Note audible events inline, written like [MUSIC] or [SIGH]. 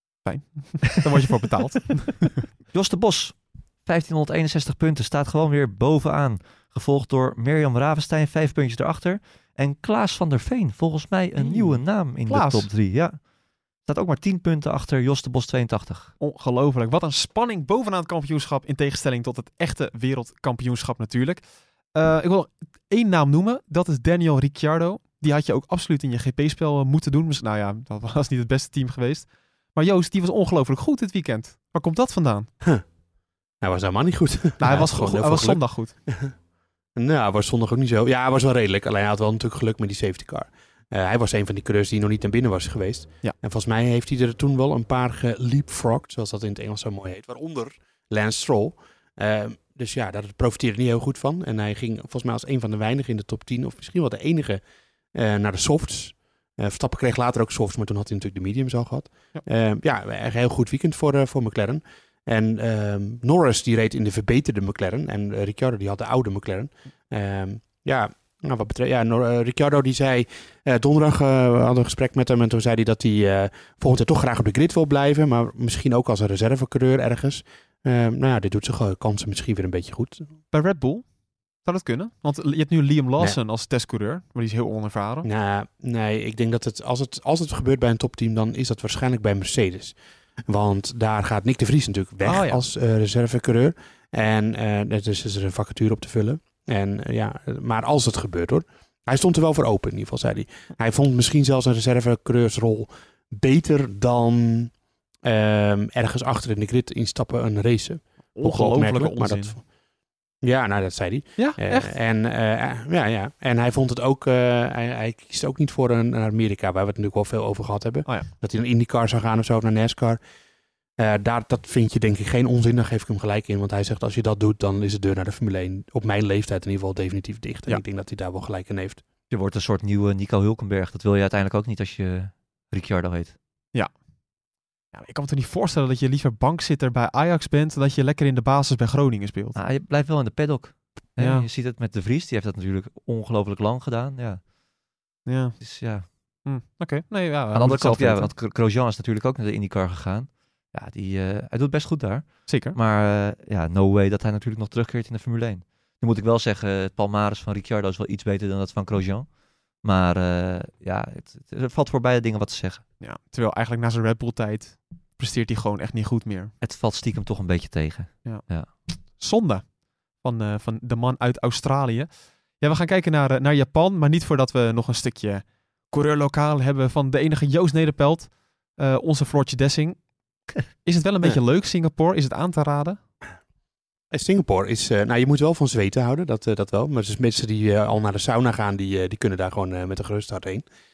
[LAUGHS] Daar word je voor betaald. [LAUGHS] Jos de Bos, 1561 punten, staat gewoon weer bovenaan. Gevolgd door Mirjam Ravenstein, vijf puntjes erachter. En Klaas van der Veen, volgens mij een nieuwe naam in Klaas. de top 3. Ja. Staat ook maar 10 punten achter Jos de Bos 82. Ongelooflijk. Wat een spanning bovenaan het kampioenschap. In tegenstelling tot het echte wereldkampioenschap natuurlijk. Eh, ik wil nog één naam noemen. Dat is Daniel Ricciardo. Die had je ook absoluut in je GP-spel eh, moeten doen. Dus, nou ja, dat [LAUGHS] was niet het beste team geweest. Maar Joost, die was ongelooflijk goed dit weekend. Waar komt dat vandaan? Hij was helemaal niet goed. Nou, hij [LAUGHS] was, heel hij was zondag goed. [LAUGHS] Nou, hij was zondag ook niet zo. Ja, hij was wel redelijk. Alleen hij had wel natuurlijk geluk met die safety car. Eh, hij was een van die coureurs die nog niet naar binnen was geweest. Ja. En volgens mij heeft hij er toen wel een paar geleapfrogged, zoals dat in het Engels zo mooi heet. Waaronder Lance Stroll. Eh, dus ja, daar profiteerde hij niet heel goed van. En hij ging volgens mij als een van de weinigen in de top 10, of misschien wel de enige, eh, naar de softs. Eh Verstappen kreeg later ook softs, maar toen had hij natuurlijk de mediums al gehad. Ja. Ja, ja een heel goed weekend voor, eh, voor McLaren. En ehm, Norris die reed in de verbeterde McLaren. En Ricciardo die had de oude McLaren. Ehm, ja, nou, wat betreft, ja, Nor- Ricciardo die zei, eh, donderdag eh, we hadden een gesprek met hem en toen zei hij dat hij volgend jaar toch graag op de grid wil blijven, maar misschien ook als een reservecoureur ergens. Ehm, nou ja, dit doet zijn kansen misschien weer een beetje goed. Bij Red Bull? Zou dat kunnen? Want je hebt nu Liam Lawson als testcoureur. Maar die is heel onervaren. Nou, nee, ik denk dat het als, het, als het gebeurt bij een topteam, dan is dat waarschijnlijk bij Mercedes. Want daar gaat Nick de Vries natuurlijk weg Oh ja. als eh reservecoureur. En eh dus is er een vacature op te vullen. En eh, ja, maar als het gebeurt hoor. Hij stond er wel voor open in ieder geval, zei hij. Hij vond misschien zelfs een reservecoureursrol beter dan ehm, ergens achter in de grid instappen en racen. Maar onzin. dat, ja, nou dat zei hij. Ja, Eh, echt? En, eh, ja, ja. en hij vond het ook, eh, hij, hij kiest ook niet voor een, naar Amerika, waar we het natuurlijk wel veel over gehad hebben. Oh ja. Dat hij naar IndyCar zou gaan of zo, of naar NASCAR. Eh, daar, dat vind je denk ik geen onzin, daar geef ik hem gelijk in. Want hij zegt, als je dat doet, dan is de deur naar de Formule 1 op mijn leeftijd in ieder geval definitief dicht. En Ja. ik denk dat hij daar wel gelijk in heeft. Je wordt een soort nieuwe Nico Hulkenberg. Dat wil je uiteindelijk ook niet als je Ricciardo heet. Ja, ik kan me toch niet voorstellen dat je liever bankzitter bij Ajax bent... dan dat je lekker in de basis bij Groningen speelt. Nou, je blijft wel in de paddock. Ja. Je ziet het met De Vries. Die heeft dat natuurlijk ongelooflijk lang gedaan. Ja, Ja, dus ja. hm, oké. Nee, ja, Aan de andere kant, ja, want Grosjean is natuurlijk ook naar de IndyCar gegaan. Ja, die, eh, hij doet best goed daar. Zeker. Maar eh, ja, no way dat hij natuurlijk nog terugkeert in de Formule 1. Nu moet ik wel zeggen, het palmares van Ricciardo is wel iets beter dan dat van Grosjean. Maar eh, ja, het, het- valt voor beide dingen wat te zeggen. Ja, terwijl eigenlijk na zijn Red Bull tijd presteert hij gewoon echt niet goed meer. Het valt stiekem toch een beetje tegen. Zonde van, eh, van de man uit Australië. Ja, we gaan kijken naar, eh, naar Japan, maar niet voordat we nog een stukje coureurlokaal hebben van de enige Joost Nederpelt. Onze Floortje Dessing. [LAUGHS] Is het wel een beetje leuk, Singapore? Is het aan te raden? En Singapore is, eh, nou je moet wel van zweten houden, dat, eh, dat wel. Maar dus mensen die eh, al naar de sauna gaan, die, eh, die kunnen daar gewoon eh, met een gerust hart heen.